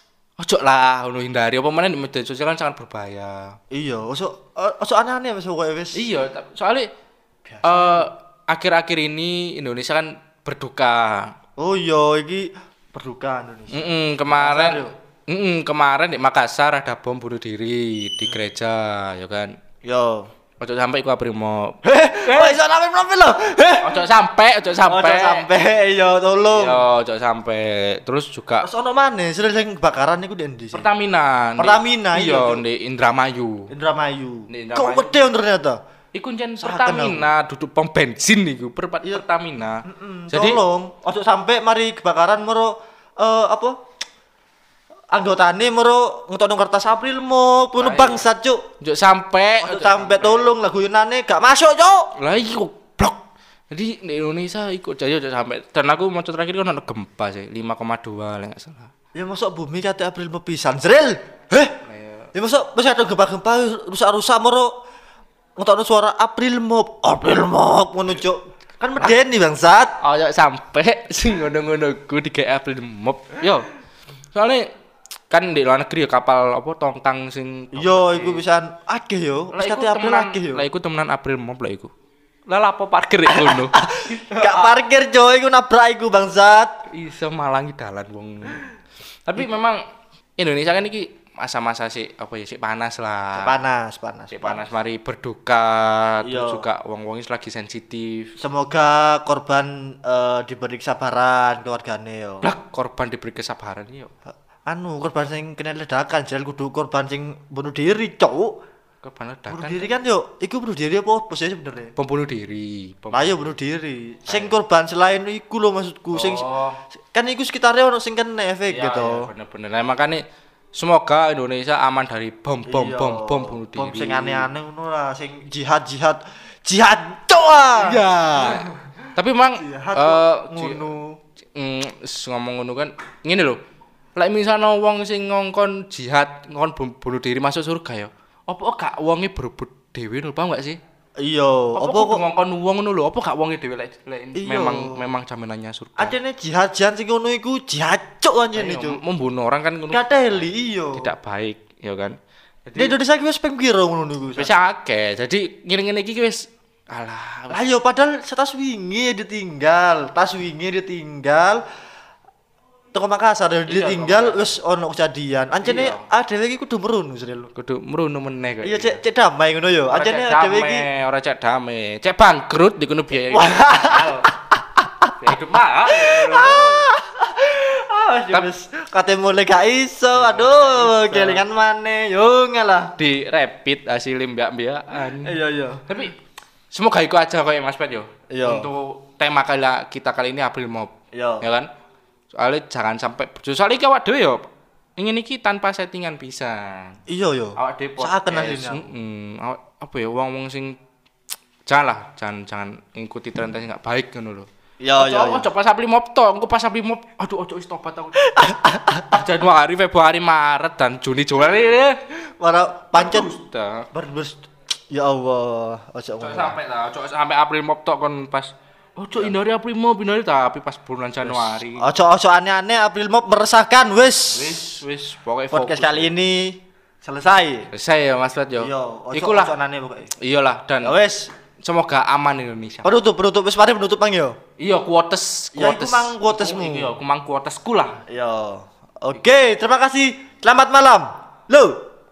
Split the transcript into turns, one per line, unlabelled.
ojo lah ono hindari apa meneh di media sosial kan sangat berbahaya.
Iya, oso oso aneh-aneh wis pokoknya wis.
Iya, ta- soalnya eh akhir-akhir ini Indonesia kan berduka.
Oh iya, iki perduka Indonesia.
Mm-mm, kemarin
Makassar,
Mm-mm, kemarin di Makassar ada bom bunuh diri di gereja ya kan.
Yo.
Ojo sampai iku aprimo.
Heh, kok iso nami profil Eh. Oh, lo? Heh.
Ojo sampai, ojo Eh, sampai.
Ojo sampe yo tolong.
Yo, ojo sampe. Terus juga
Terus ono maneh sering sing kebakaran niku di Indonesia.
Pertamina.
Pertamina, iya,
iya
Cuk.
di Indramayu.
Indramayu.
Di Indramayu.
Kok gede on ternyata.
Iku njen
Saken
Pertamina duduk pom bensin niku per Pertamina.
Jadi
Hmm, Jadi
Hmm, tolong ojo sampe mari kebakaran mero eh apa? Anggotane mero ngetokno kertas April mo puno
Ayo.
bangsat cuk.
ojo sampai,
Ojo sampe tolong lah guyonane gak masuk cuk.
Lah iki goblok. Jadi di Indonesia ikut jadi ojo sampai. Dan aku mau terakhir kan ada gempa sih 5,2 lah nggak salah.
Ya masuk bumi kate April mo pisan. Zril. Heh. Ya masuk wis ada gempa-gempa rusak-rusak mero ngetokno suara April mo. April mo ngono cuk. Kan medeni bangsat.
Ojo Oh, sampai sing ngono-ngono ku di April mob. Yo. Soalnya kan di luar negeri ya kapal apa tongtang sing
Yo, iku pisan akeh yo. Wis kate April akeh yo.
Lah iku temenan April mob lah iku. Lah lapo parkir ya ngono.
Gak parkir coy, iku nabrak iku bangsat.
Iso malangi dalan wong. Tapi memang Indonesia kan iki masa-masa sih apa ya sih panas lah.
panas panas
Sik panas mari berduka terus
Iya.
juga wong-wong lagi sensitif.
semoga korban eh, diberi kesabaran keluargane yo
Lah korban diberi kesabaran iya. yo.
anu korban sing kena ledakan jel kudu korban sing bunuh diri cowok
Korban
bunuh
ledakan
diri kan yo iku bunuh diri apa apa sih sebenarnya
pembunuh diri. Pem-
Lah yo bunuh diri. Sing korban selain iku lho maksudku sing
Oh.
kan iku sekitarnya ono sing kena efek
Iya,
gitu.
iya, bener-bener. Lah makane semoga Indonesia aman dari bom bom
Iya.
bom bom bunuh diri.
Bom sing aneh-aneh ngono lah, sing jihad-jihad jihad coa.
Iya. Tapi mang
Jihad
eh ji-
ngono.
mm, s- ngomong ngono kan ngene lho. Lek misalnya wong sing ngongkon jihad, ngongkon bom- bunuh diri masuk surga ya. Apa gak wonge berebut dhewe lho paham gak sih?
Iya, apa
Apa kok
kok
ngongkon wong ngono lho, apa gak wonge dhewe lek lek
Iya.
memang memang jaminannya surga.
adene jihad jihad sing ngono iku jihad cok anjene
Iya,
cok.
Membunuh orang kan ngono
Kateli iya.
tidak baik ya kan.
Di Indonesia iki wis ping pira ngono niku.
Wis akeh. Jadi ngene-ngene iki wis alah
Lah yo padahal setas wingi ya ditinggal, tas wingi ya ditinggal. Teko Makassar yo ditinggal wis ono kejadian. Ancene
Iya.
adewe iki kudu merun wis lho.
kudu mrunu meneh kok.
Iya cek cek damai ngono yo.
Ora
Ancene
cek
adewe
dame,
iki
ora cek dame. Cek bangkrut di kono biaya. Biaya hidup mahal.
ah wis, wis kate mulai gak Iya, iso. Aduh, kelingan maneh yo ngalah.
Di rapid hasil mbak-mbakan.
Iya iya.
Tapi semoga iku aja kok ya, Mas Pet yo.
Iya.
Untuk tema kali kita kali ini April Mop.
Iya.
Ya kan? Soalnya jangan sampai soalnya iki awak dhewe yo ingin iki tanpa settingan pisan.
Iya yo.
awak dhewe
Saken asline.
Heeh. Awak apa ya wong-wong sing janganlah jangan jangan ngikuti tren tren nggak baik ngono lho.
Iya iya.
Ojo ojo pas apli mob to, engko pas apli mob. Aduh ojo wis tobat aku. Januari, Februari, Maret dan Juni Juli.
Para pancet
Sudah.
berbers. Ya Allah, ojo
Ojo
ngono.
sampai ta, ojo sampai April mob to kon pas
Ya.
ojo hindari April mob, hindari tapi pas bulan Januari.
Ojo ojo aneh-aneh April Mop meresahkan wis.
Wis wis pokoke
podcast
fokus.
kali ini selesai.
Selesai ya Mas Fat yo.
Iya,
Ikulah.
pokoknya.
Iyalah dan
Ya wes,
semoga aman Indonesia.
penutup penutup wis mari penutup Bang yo.
Iya, kuotes,
Ya, iku mang kuotesmu.
Iya, aku mang kuotesku lah.
Yo. Oke, terima kasih. Selamat malam. Loh.